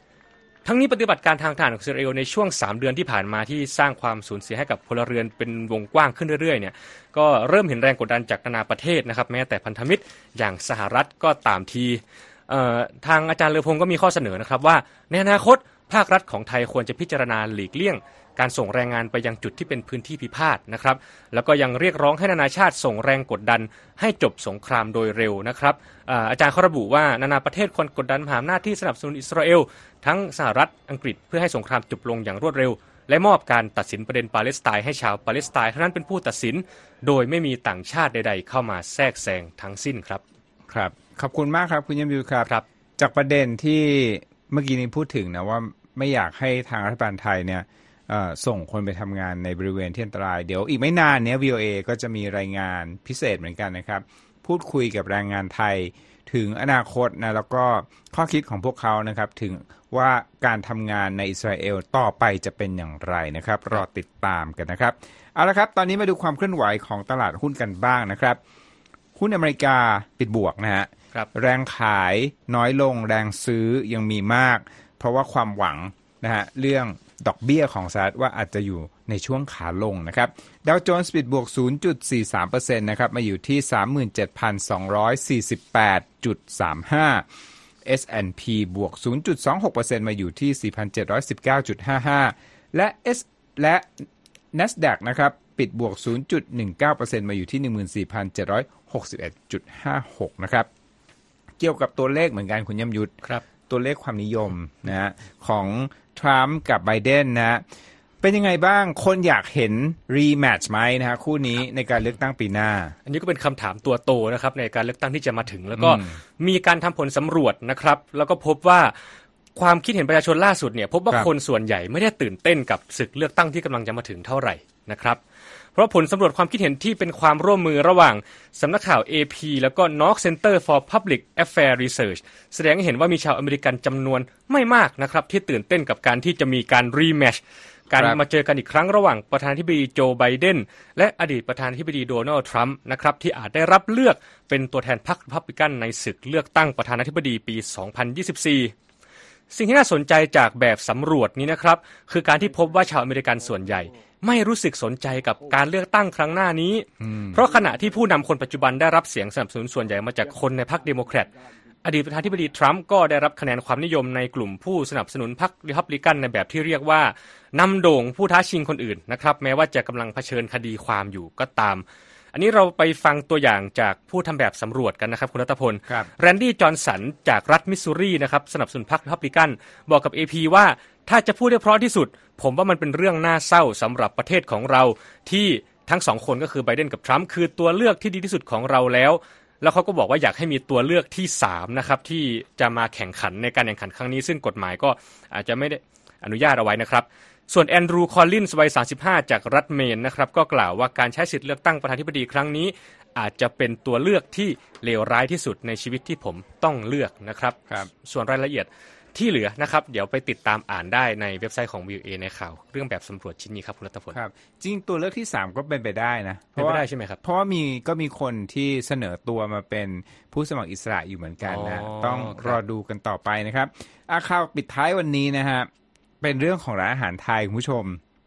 ทั้งนี้ปฏิบัติการทางทหารของอิสราเอลในช่วง 3 เดือนที่ผ่านมาที่สร้างความสูญเสียให้กับพลเรือนเป็นวงกว้างขึ้นเรื่อยๆเนี่ยก็เริ่มเห็นแรงกดดันจากนานาประเทศนะครับแม้แต่พันธมิตรอย่างสหรัฐก็ตามทีทางอาจารย์เลอพงศ์ก็มีข้อเสนอนะครับว่าในอนาคตภาครัฐของไทยควรจะพิจารณาหลีกเลี่ยง การส่งแรงงานไปยังจุดที่เป็นพื้นที่พิพาทนะครับ แล้วก็ยังเรียกร้องให้นานาชาติส่งแรงกดดัน ให้จบสงครามโดยเร็วนะครับอาอาจารย์เขาระบุว่านานาประเทศควรกดดันมหาอำนาจที่สนับสนุนอิสราเอลทั้งสหรัฐอังกฤษเพื่อให้สงครามจบลงอย่างรวดเร็ว และมอบการตัดสินประเด็นปาเลสไตน์ให้ชาวปาเลสไตน์เท่านั้นเป็นผู้ตัดสิน โดยไม่มีต่างชาติใด ๆ เข้ามาแทรกแซงทั้งสิ้นครับครับขอบคุณมากครับคุณยมยูครับครับจากประเด็นที่เมื่อกี้นี้พูดถึงนะว่าไม่อยากให้ทางรัฐบาลไทยเนี่ยเอ่อ ส่งคนไปทำงานในบริเวณที่อันตราย เดี๋ยวอีกไม่นานเนี้ย VOA ก็จะมีรายงานพิเศษเหมือนกันนะครับ พูดคุยกับแรงงานไทยถึงอนาคตนะแล้วก็ข้อคิดของพวกเขานะครับถึงว่าการทำงานในอิสราเอลต่อไปจะเป็นอย่างไรนะครับ รอติดตามกันนะครับ เอาละครับ ตอนนี้มาดูความเคลื่อนไหวของตลาดหุ้นกันบ้างนะครับ หุ้นอเมริกาปิดบวกนะฮะครับแรงขายน้อยลงแรงซื้อยังมีมาก เพราะว่าความหวังนะฮะเรื่อง ดอกเบี้ยของสหรัฐว่าอาจจะอยู่ในช่วงขาลงนะครับดาวโจนส์ปิดบวก 0.43%นะครับมาอยู่ที่ 37,248.35 S&P บวก 0.26%มาอยู่ที่ 4,719.55 และ S และ NASDAQ นะครับ ปิดบวก 0.19%มาอยู่ที่ 14,761.56 นะครับ เกี่ยวกับตัวเลขเหมือนกันคุณยมยุทธครับ ตัวเลขความนิยมนะฮะของ ทรัมป์กับไบเดนนะฮะเป็นยังไงบ้างคนอยากเห็นรีแมตช์ไหมนะฮะคู่นี้ในการเลือกตั้งปีหน้า อันนี้ก็เป็นคำถามตัวโตนะครับในการเลือกตั้งที่จะมาถึง แล้วก็อืมมีการทำผลสำรวจนะครับ แล้วก็พบว่า ความคิดเห็นประชาชนล่าสุดเนี่ยพบว่าครับคนส่วนใหญ่ไม่ได้ตื่นเต้นกับศึกเลือกตั้งที่กำลังจะมาถึงเท่าไหร่นะครับเพราะผลสำรวจความคิดเห็นที่เป็นความร่วมมือระหว่างสำนักข่าว AP แล้วก็ Knox Center for Public Affairs Research แสดงให้เห็นว่ามีชาวอเมริกันจำนวนไม่มากนะครับที่ตื่นเต้นกับการที่จะมีการรีแมชการครับมาเจอกันอีกครั้งระหว่างประธานาธิบดีโจไบเดนและอดีตประธานาธิบดีโดนัลด์ทรัมป์นะครับที่อาจได้รับเลือกเป็นตัวแทนพรรครีพับลิกันในศึกเลือกตั้งประธานาธิบดีปี 2024 สิ่งที่น่าสนใจจากแบบสำรวจนี้นะครับ คือการที่พบว่าชาวอเมริกันส่วนใหญ่ ไม่รู้สึกสนใจกับการเลือกตั้งครั้งหน้านี้ เพราะขณะที่ผู้นำคนปัจจุบันได้รับเสียงสนับสนุนส่วนใหญ่มาจากคนในพรรคเดโมแครตอดีตประธานาธิบดีทรัมป์ก็ได้รับคะแนนความนิยมในกลุ่มผู้สนับสนุนพรรคริพับลิกันในแบบที่เรียกว่านำโด่งผู้ท้าชิงคนอื่นนะครับ แม้ว่าจะกำลังเผชิญคดีความอยู่ก็ตาม อันนี้เราไปฟังตัวอย่างจากผู้ทำแบบสำรวจกันนะครับคุณรัตพลครับแรนดี้จอห์นสันจากรัฐมิสซูรีนะครับสนับสนุนพรรคริพับลิกัน บอกกับ AP ว่าถ้าจะพูดได้เพราะที่สุด ผมว่ามันเป็นเรื่องน่าเศร้าสำหรับประเทศของเราที่ทั้งสองคนก็คือไบเดนกับทรัมป์คือตัวเลือกที่ดีที่สุดของเราแล้ว แล้วเขาก็บอกว่าอยากให้มีตัวเลือกที่3นะครับที่จะมาแข่งขันในการแข่งขันครั้งนี้ ซึ่งกฎหมายก็อาจจะไม่ได้อนุญาตเอาไว้นะครับ ส่วนแอนดรูว์คอลลินส์วัย 35 จากรัฐเมนนะครับก็กล่าวว่าการใช้สิทธิ์เลือกตั้งประธานาธิบดีครั้งนี้ อาจจะเป็นตัวเลือกที่เลวร้ายที่สุดในชีวิตที่ผมต้องเลือกนะครับครับส่วนรายละเอียดที่เหลือนะครับ เดี๋ยวไปติดตามอ่านได้ในเว็บไซต์ของ VOA ในข่าว เรื่องแบบสำรวจชิ้นนี้ครับคุณรัตพลครับจริงตัวเลือกที่ 3 ก็เป็นไปได้นะเป็นไปได้ใช่ไหมครับเพราะว่ามีก็มีคนที่เสนอตัวมาเป็นผู้สมัครอิสระอยู่เหมือนกันนะอ๋อต้องครับรอดูกันต่อไปนะครับอาข่าวปิดท้ายวันนี้นะฮะ เป็นเรื่องของร้านอาหารไทยคุณผู้ชม